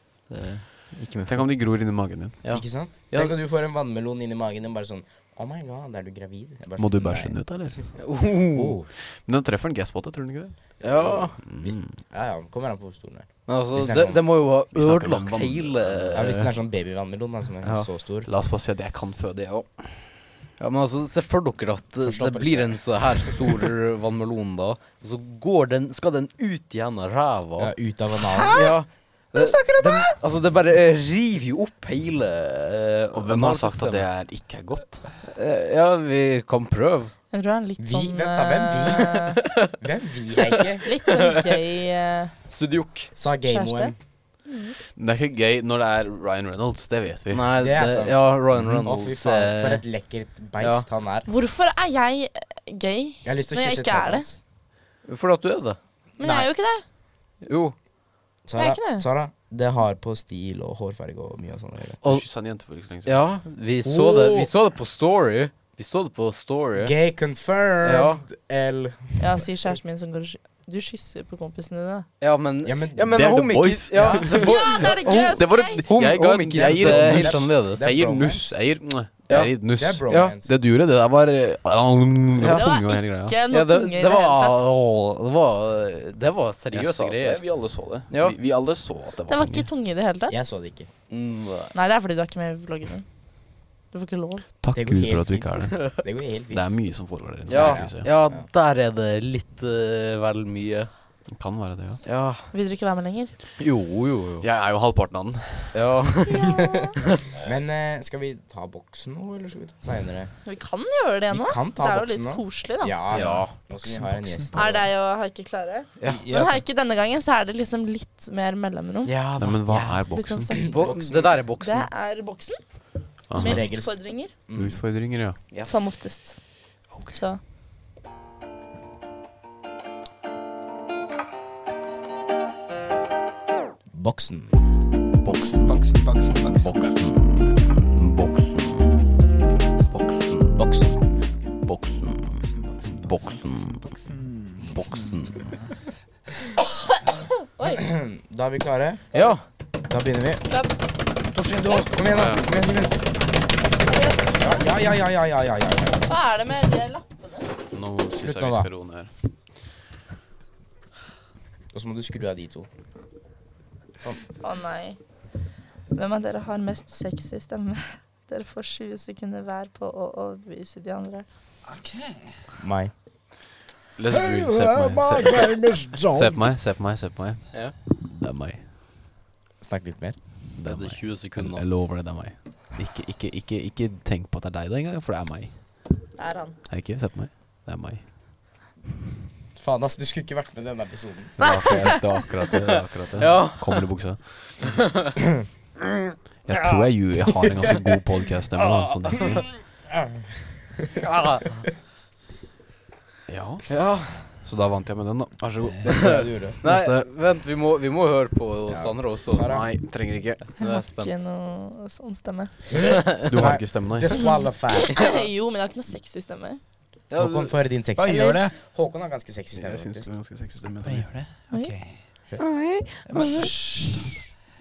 Det, ikke med frø. Tenk om de gror inni magen din. Ja. Ikke sant? Ja. Tenk at du får en vannmelon inn i magen og bare sånn Oh my god, er du gravid? Jeg bare Må du sånn, bæsje den «Nei». ut, eller? Oh. Men den treffer en gasspot, tror du ikke det? Ja. Mm. Hvis, ja, ja, kommer an på hvor stor den er. Men Vi altså, snakker det, om- det må jo ha vi snakker om ødelagt vann. hele Ja, Hvis den er sånn babyvannmelon, da, som er Ja. så stor. La oss bare si at jeg kan føde, jeg òg. Ja, men altså, Se for dere at eh, Forstå det på blir det. en så her stor vannmelon, da. Og så går den, skal den ut igjen av ræva. Ja, ut av analen. Ja. Hva snakker du om? Altså, det bare eh, river jo opp hele eh, Og hvem har sagt at det er ikke er godt? Eh, Ja, vi kan prøve. Jeg tror han er litt Vi? sånn Vent da, hvem eh, Hvem vi, Heike? Litt sånn gay eh, Studiok. Sa gameoen. Det er ikke gøy når det er Ryan Reynolds, det Mhm. vet vi. Nei, Det er sant. Ja, Ryan Å, Reynolds. fy faen, eh, for et lekkert beist han er. Hvorfor er jeg eh, gay? Jeg har lyst til å Men jeg kysse ikke er tennene det. hans. Fordi at du er det. Men jeg er jo ikke det. Jo. Jeg Sara, er ikke det. Sara, det har på stil og hårfarge og mye og sånn. å gjøre. Du kyssa en jente for ikke så lenge siden. Ja, vi så det Vi så det på Story. Vi så det på Story. Gay confirmed, L. Ja, sier kjæresten min som går og sky- Du kysser på kompisene dine. Ja, men Ja, men Ja, men Det er hun ikke- The Voice. Ja, Ja, det er det gøyeste! Det var jeg- et, Hom- jeg ga homikis, jeg gir det er nuss. helt annerledes. Jeg gir Det er nuss. bromance. Jeg gir, mwah. Ja. jeg gir nuss. Det er bromance. Det du gjorde, det der var eh, Det Det var var tunge og hele greia. ikke noe ja, det, tunge i det, det var, hele tatt. åh, det var Det var Jeg sa seriøse at det var- greier. Vi alle så det. Ja. Vi, vi alle så at det var, Det var tunge. ikke tunge i det hele tatt. Jeg så det ikke. Mm, Nei, det er fordi du er ikke med i vloggen min. Du får ikke lov. Takk Det går Gud for helt at du ikke er det. Det går helt Det fint. er mye som foregår der. inne, Ja, så det er krise. ja, der er det litt eh, vel mye. Det Kan være det, ja. Ja. Vil dere ikke være med lenger? Jo, jo, jo. Jeg er jo halvparten av den. Ja. Men eh, skal vi ta boksen nå, eller skal vi ta den seinere? Vi kan gjøre det Vi nå. kan ta Det er jo boksen litt nå. koselig, da. Ja. Ja. Nå skal vi ha en gjest. Er deg og Haike klare? Ja. Men Haike, denne gangen så er det liksom litt mer mellomrom. ja da. Nei, men hva er Litt sånn boksen? sakte. Bo det der er Det boksen. er boksen, Aha. med regel. utfordringer, Utfordringer, ja. Ja. som oftest. Så Boksen. Boksen, boksen, boksen, boksen. Boksen. Boksen. Boksen. Boksen, Boksen. boksen, Boksen. boksen. Boksen. Da er vi klare. Ja. Da begynner vi. Da- Torstein, du Kom igjen, da. Kom igjen, Simen. Ja, ja, ja, ja, ja, ja, ja. ja. hva er det med de lappene? Nå synes Slutt nå, jeg vi da. skal roe ned. og så må du skru av de to. Å nei. Hvem av dere har mest sexy stemme? Dere får 20 sekunder hver på å overbevise de andre. Ok. Meg. Les Brune, se på meg. Se, se, se på meg, se på meg. se på meg Ja. Det er meg. Snakk litt mer. Det er Det er meg. 20 Jeg sekunder. lover det, det er meg. Ikke, ikke, ikke, ikke tenk på at det er deg da engang, for det er meg. Det er han. Er det ikke? Se på meg. Det er meg. Faen, ass, du skulle ikke vært med i denne episoden. Det var akkurat det. Var akkurat det, det, var akkurat det. Ja. Kommer i buksa. Jeg tror jeg, ju- jeg har en ganske god podcast stemme da. Sånn det. Ja. ja. Så da vant jeg med den, da. Vær så god. Det tror jeg du gjorde. Nei, Neste. vent, vi må, vi må høre på Ja. Sandra også. Sara. Nei, trenger ikke. Nå Jeg er jeg har spent. ikke noe sånn stemme. Du har ikke stemme, nei? Disqualified. jo, men jeg har ikke noe sexy stemme. Håkon får høre din Hva sexy. gjør det? Håkon har ganske sexy stemme. Jeg syns det faktisk. er ganske sexy stemme. Hva gjør det? Oi. Ok. Men hysj.